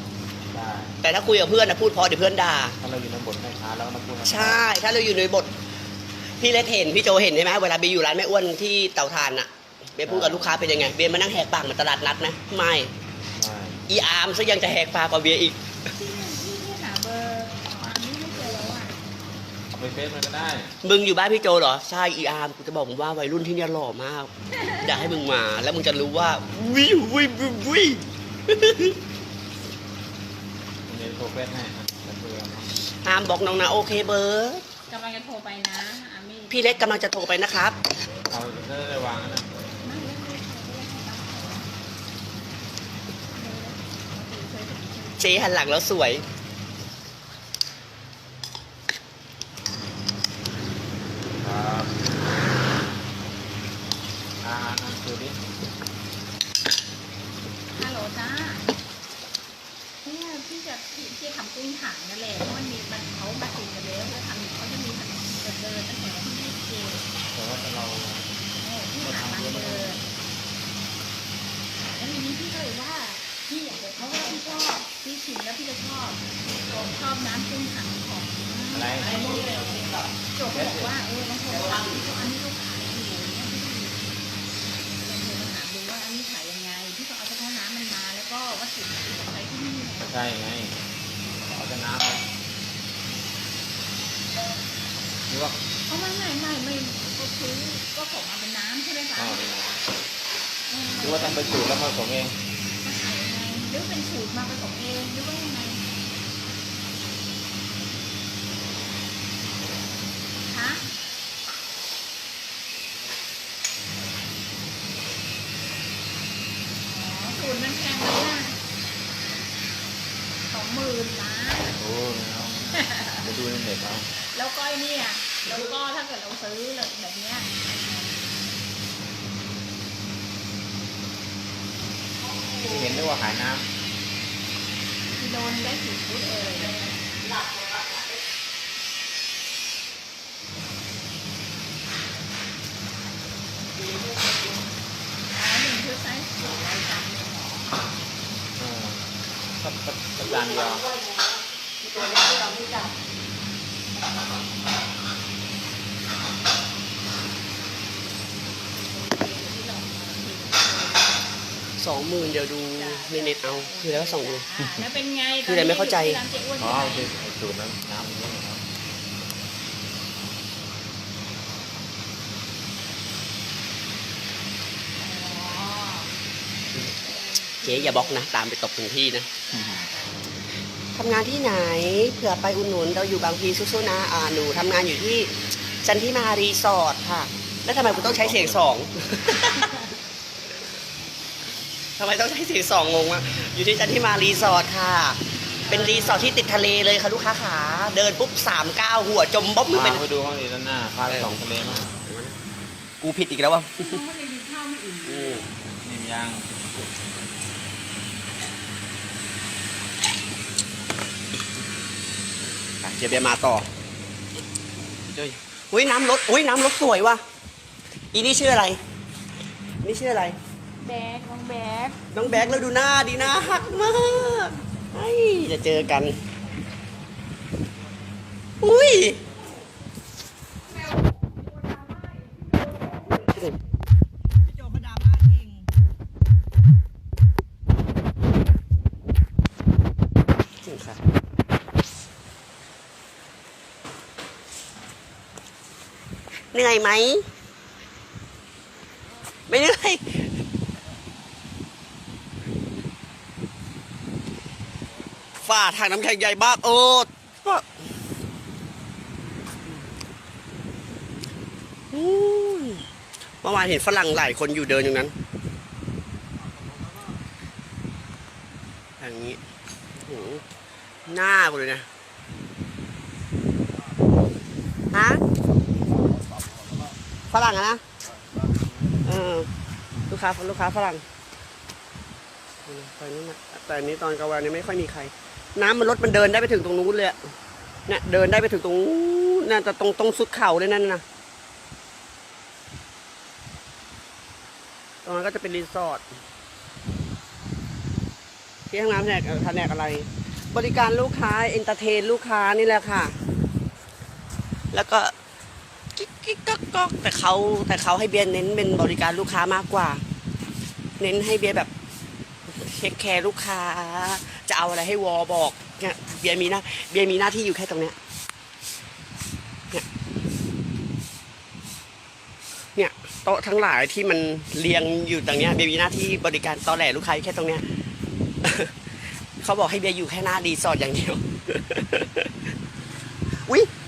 ได้แต่ถ้าคุยกับเพื่อนนะพูดเพราะเดี๋ยวเพื่อนด่า ถ้าเราอยู่ในบทแม่ค้าแล้วก็มาพูดใช่ ถ้าเราอยู่ในบท พี่เล็กเห็น พี่โจเห็นใช่ไหมเวลาเบียร์อยู่ร้านแม่อ้วนที่เตาถ่านอะ เบียร์พูดกับลูกค้าเป็นยังไง เบียร์มานั่งแหกปากเหมือนตลาดนัดไหมไม่ไม่ อีอาร์มซะยังจะแหกปากกว่าเบียร์อีกที่ที่ที่หาเบอร์อ๋ออันนี้ไม่เจอแล้วอะเอาไปเฟซมันก็ได้ มึงอยู่บ้านพี่โจเหรอ ใช่อีอาร์มกูจะบอกมึงว่าวัยรุ่นที่เนี่ยหล่อมาก อยากให้มึงมา แล้วมึงจะรู้ว่าวิววิววิววิวมันจะโทรเฟซให้อะแต่เพื่อนอาร์มบอกน้องนะโอเคเบอร์ กำลังจะโทรไปนะอามี่พี่เล็กกำลังจะโทรไปนะครับ เอาได้ได้วางนะ ไม่ไม่ไม่ไม่ เจ๊หันหลังแล้วสวย ครับอ่าอ่าดูดิฮัลโหลจ้าเนี่ยพี่จะพี่พี่ทำกุ้งถังนั่นแหละเพราะมันมีมันเขามาติดกันแล้วแล้วทำเขาจะมีถนนเดินตั้งแต่ที่ยี่สิบเจ็ดแต่ว่าเราเออที่หาทางเดินแล้วทีนี้พี่ก็เลยว่า พี่อยากจะเพราะว่าพี่ชอบพี่ชิมแล้วพี่จะชอบชอบน้ำกุ้งถังของอะไรอะไรนี่เลยโจบบอกว่าเออลองโทรถามที่อันนี้ลูกขายอยู่เนี่ยพี่ลองโทรมาถามดูว่าอันนี้ขายยังไงพี่ก็เอาเฉพาะน้ำมันมา แล้วก็วัตถุดิบที่ใช้ที่นี่ใช่ไงเอาแต่น้ำมาหรือว่าเพราไม่ไม่ไม่ไม่ก็ซื้อก็ส่งมาเป็นน้ำใช่ไหมคะหรือว่าทำเป็นสูตรแล้วมาส่งเอง รือเป็นสูตรมาผสมเองหรือว่ายังไงคะอ๋อสูตรมันแพงไหมล่ะสองหมื่นนะโอ้ไม่เอาไปดูในเน็ตเอาแล้วก็อ้เนี่ยแล้วก็ถ้าเกิดเราซื้อแบบเนี้ย เห็นได้ว่าขายน้กิโลนึงได้กี่ชุดเอ่ยอ๋อหนึ่งชุดไซส์สี่ร้อยกรัมเองเหรอำเออสักสักสักจานเดียว สองหมื่นเดี๋ยวดูในเน็ตเอา คือแล้วสองหมื่นอ่าแล้วเป็นไงคืออะไรไม่เข้าใจ ตอนนี้อยู่ที่ร้านเจ๊อ้วนอ๋อใช่ไหมโอเคไอ้สูตรนั้นน้ำมันเยอะนะครับอ๋อเจ๊อย่าบล็อกนะ ตามไปตบถึงที่นะทำงานที่ไหนเผื่อไปอุดหนุนเราอยู่บางพลีสู้ๆนะอ่าหนูทำงานอยู่ที่จันทิมารีสอร์ทค่ะแแล้วทำไมกูต้องใช้เสียงสอง ทำไมต้องใช้เสียงสองงงอะอยู่ที่จันทิมารีสอร์ทค่ะ เป็นรีสอร์ทที่ติดทะเลเลยค่ะลูกค้าขาเดินปุ๊บสามก้าวหัวจมบ๊อบมือพาเป็นไปดูห้องนี้ด้านหน้าพาไปสองทะเลมากกูผิดอีกแล้ววะน้องไม่ได้กินข้าวไม่อิ่มอืมนิ่มยังอะเจเบียร์มาต่อเจ้ยอุ้ยน้ำรถอุ้ยน้ำรถสวยว่ะอีนี่ชื่ออะไรนี่ชื่ออะไร แบกน้องแบกน้องแบกแล้วดูหน้าดีนะหักมากไอ้จะเจอกัน อุ้ยพี่โจเขาดราม่าเก่งจริงค่ะเหนื่อยไหม ไม่เหนื่อย ฝ่าทางน้ำแข็งใหญ่มากโอ้ก็อืมเมื่อวานเห็นฝรั่งหลายคนอยู่เดินอย่างนั้น อย่างนี้โหหน้ากูเลยนะฮะฝรั่งอะนะเออลูกค้าลูกค้าฝรั่งตอนนี้นะแต่อันนี้ตอนกลางวันนี้ไม่ค่อยมีใคร น้ำมันรถมันเดินได้ไปถึงตรงนู้นเลยเนี่ยเดินได้ไปถึงตรงน่าจะตรงตรงสุดเข่าเลยนั่นนะตรงนั้นก็จะเป็นรีสอร์ทที่ห้องน้ำแผนกแผนกอะไร บริการลูกค้าเอนเตอร์เทนลูกค้านี่แหละค่ะ แล้วก็กิ๊กกิ๊กก๊อกก๊อกแต่เขาแต่เขาให้เบียร์เน้นเป็นบริการลูกค้ามากกว่า เน้นให้เบียร์แบบเทคแคร์ลูกค้า จะเอาอะไรให้วอบอกเนี่ยเบียร์มีหน้าเบียร์มีหน้าที่อยู่แค่ตรงเนี้ยเนี่ยเนี่ยโต๊ะทั้งหลายที่มันเรียงอยู่ตรงเนี้ยเบียร์มีหน้าที่บริการตอแหลลูกค้าอยู่แค่ตรงเนี้ยเขาบอกให้เบียร์อยู่แค่หน้ารีสอร์ทอย่างเดียวอุ๊ย